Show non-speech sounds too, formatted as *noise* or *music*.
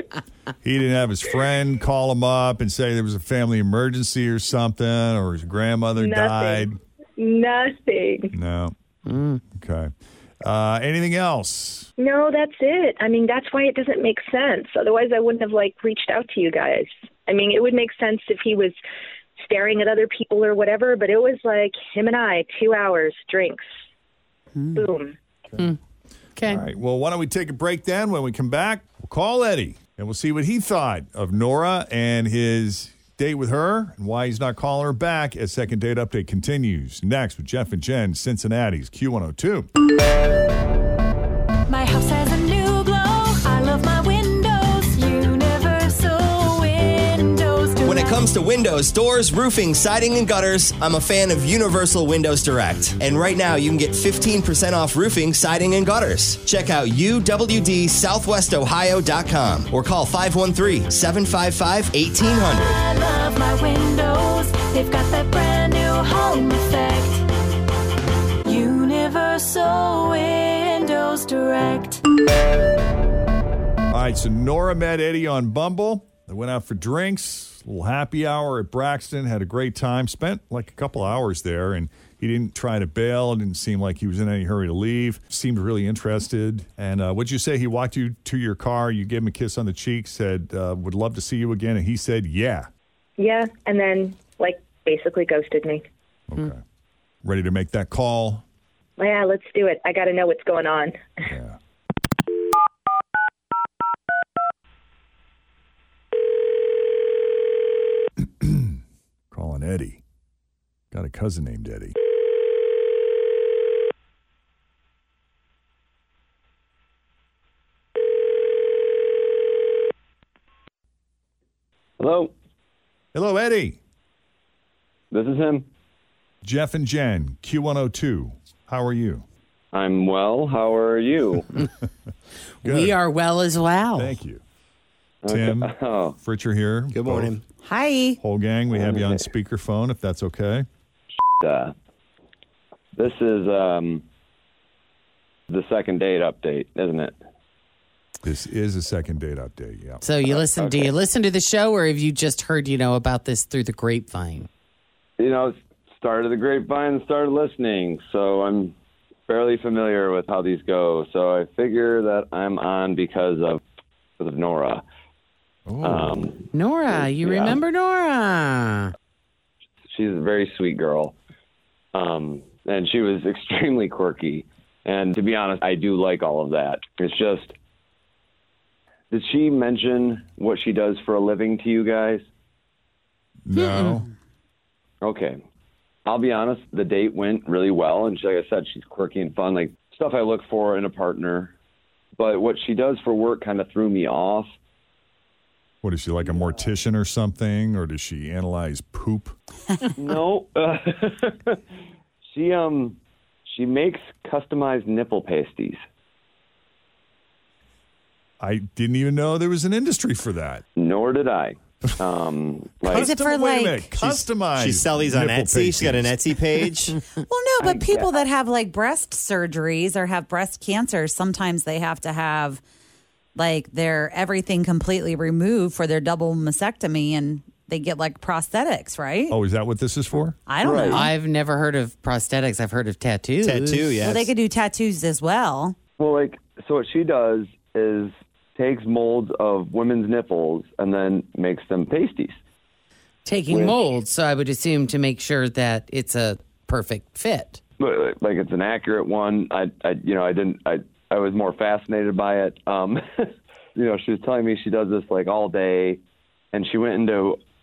He didn't have his friend call him up and say there was a family emergency or something or his grandmother died. Nothing. Nothing. No. Mm. Okay. Uh, anything else? No, that's it. I mean, that's why it doesn't make sense. Otherwise, I wouldn't have like reached out to you guys. I mean, it would make sense if he was staring at other people or whatever, but it was like him and I, two hours, drinks, boom. All Okay. right. Well, why don't we take a break then? When we come back, we'll call Eddie and we'll see what he thought of Nora and his date with her and why he's not calling her back as Second Date Update continues next with Jeff and Jen, Cincinnati's Q102. My house has a new glow. I love my windows. Universal Windows. When it comes to windows, doors, roofing, siding, and gutters, I'm a fan of Universal Windows Direct. And right now, you can get 15% off roofing, siding, and gutters. Check out uwdsouthwestohio.com or call 513 755 1800. I love my windows. They've got that brand new home effect. Universal Windows Direct. All right. So Nora met Eddie on Bumble. They went out for drinks, a little happy hour at Braxton, had a great time, spent like a couple hours there, and he didn't try to bail. Didn't seem like he was in any hurry to leave. Seemed really interested. And uh, what'd you say? He walked you to your car. You gave him a kiss on the cheek. Said, uh, "Would love to see you again." And he said, "Yeah." Yeah, and then like basically ghosted me. Okay. Ready to make that call? Yeah, let's do it. I got to know what's going on. Yeah. *clears throat* Calling Eddie. Got a cousin named Eddie. Hello, Hello, Eddie. this is him. Jeff and Jen, Q102. How are you? I'm well. How are you? We are well as well. Thank you. Tim, *laughs* oh, Fritcher here. Good morning. Hi. Whole gang, we have you on speakerphone if that's okay. uh, This is um, the second date update, isn't it? This is a second date update. Yeah. So Oh, you listen? Do you listen to the show, or have you just heard? You know about this through the grapevine? You know, started the grapevine and started listening, so I'm fairly familiar with how these go. So I figure that I'm on because of because of Nora. Oh, Uh, Um, Nora, you Yeah. remember Nora? she's a very sweet girl. Um, and she was *laughs* extremely quirky. And to be honest, I do like all of that. It's just, did she mention what she does for a living to you guys? No. Okay. I'll be honest, the date went really well. And she, like I said, she's quirky and fun, like stuff I look for in a partner. But what she does for work kind of threw me off. What is she like a mortician or something, or does she analyze poop? no. *laughs* Uh, she um she makes customized nipple pasties. I didn't even know there was an industry for that. Nor did I. Um, like, Is it for, wait a like- minute, customized? She sells these on nipple Etsy. She's got an pasties. Etsy page. *laughs* Well, no, but people that have like breast surgeries or have breast cancer, sometimes they have to have like their everything completely removed for their double mastectomy and they get like prosthetics, right? Oh, is that what this is *laughs* for? I don't know. Uh-huh. I've never heard of prosthetics. I've heard of tattoos. Tattoo, yes. Well, they could do tattoos as well. well, like so what she does is takes molds of women's nipples and then makes them pasties. Taking molds, so I would assume to make sure that it's a perfect fit. But, Like it's an accurate one. I, I you know I didn't I I was more fascinated by it. Um, *laughs* you know she was telling me she does this like all day, and she went into